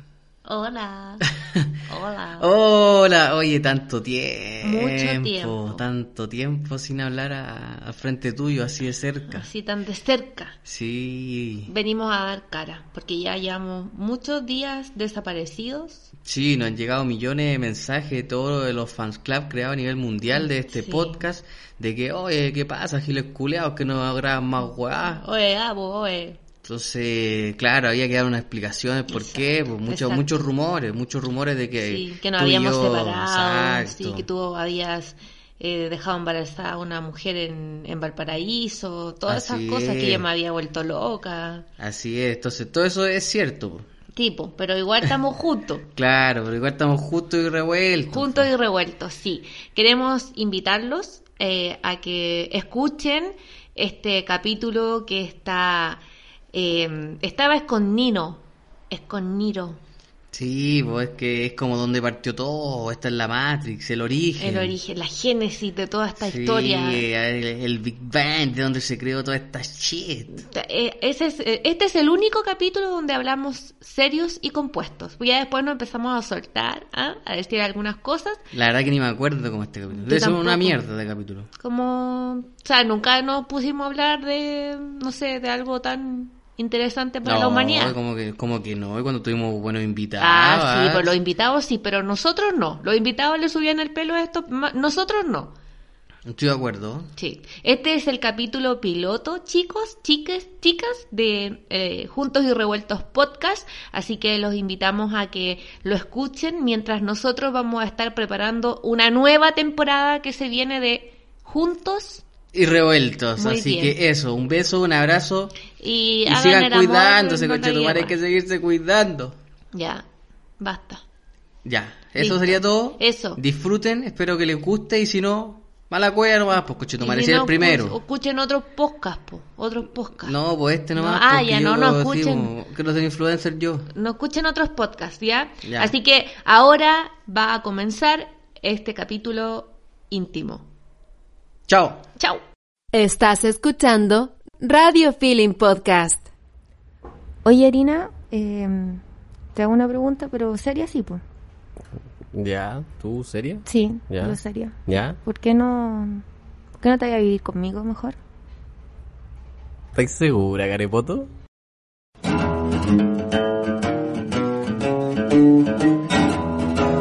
Hola. Hola. Hola, oye, tanto tiempo. Mucho tiempo. Tanto tiempo sin hablar a- al frente tuyo, así de cerca. Así tan de cerca. Sí, Venimos a dar cara, porque ya llevamos muchos días desaparecidos. sí, nos han llegado millones de mensajes, todo de los fans club creados a nivel mundial de este Sí. podcast, de que, oye, ¿qué pasa, giles culeados, que no graban más weá? Oe, abo, oe. Entonces, claro, había que dar unas explicaciones por qué, pues, muchos, exacto. muchos rumores, muchos rumores de que... Sí, que nos tú y habíamos yo- separado. Sí, exacto. que tú habías eh, dejado embarazada a una mujer en, en Valparaíso. Todas Así esas cosas que es. ella me había vuelto loca. Así es, entonces todo eso es cierto. pues. po. Tipo, pero igual estamos juntos. Claro, pero igual estamos justos y revueltos. Juntos y revueltos, sí. Queremos invitarlos eh, a que escuchen este capítulo que está. eh, estaba es con Nino. Es con Niro. Sí, pues es que es como donde partió todo. Esta es la Matrix, el origen. El origen, la génesis de toda esta Sí, historia. Eh, El, el Big Bang, de donde se creó toda esta shit. Eh, ese es, eh, este es el único capítulo donde hablamos serios y compuestos. Ya después nos empezamos a soltar, ¿ah? a decir algunas cosas. La verdad que ni me acuerdo cómo este capítulo. Yo Debe ser una tampoco. mierda de capítulo. Como, o sea, nunca nos pusimos a hablar de, no sé, de algo tan interesante para la humanidad. como que, como que no. y Cuando tuvimos buenos invitados. Ah, sí, pues los invitados sí, pero nosotros no. Los invitados le subían el pelo a esto, ma- nosotros no. Estoy de acuerdo. Sí. Este es el capítulo piloto, chicos, chiques, chicas, de eh, Juntos y Revueltos Podcast. Así que los invitamos a que lo escuchen mientras nosotros vamos a estar preparando una nueva temporada que se viene de Juntos Y revueltos. Muy así bien. que eso, un beso, un abrazo. y, Y, hagan sigan el amor, cuidándose, no la conchetumare, vida Hay que más. seguirse cuidando. Ya, basta. Ya, eso Listo. sería todo. Eso. Disfruten, espero que les guste y si no, mala cueva nomás, pues coche, Y tomaré si el no, escu- primero. Escuchen otros podcasts, po, otros podcasts. No, pues este No, nomás. ah, porque ya, yo, no, no sí, escuchen. pues, Quiero ser influencer yo. No escuchen otros podcasts, ¿ya? Ya. Así que ahora va a comenzar este capítulo íntimo. Chao. ¡Chao! Estás escuchando Radio Feeling Podcast. Oye, Arina, eh, te hago una pregunta, pero seria sí, pues. Ya, ¿tú seria? Sí, Ya. pero seria. Ya. ¿Por qué no, por qué no te vayas a vivir conmigo mejor? ¿Estás segura, Carepoto?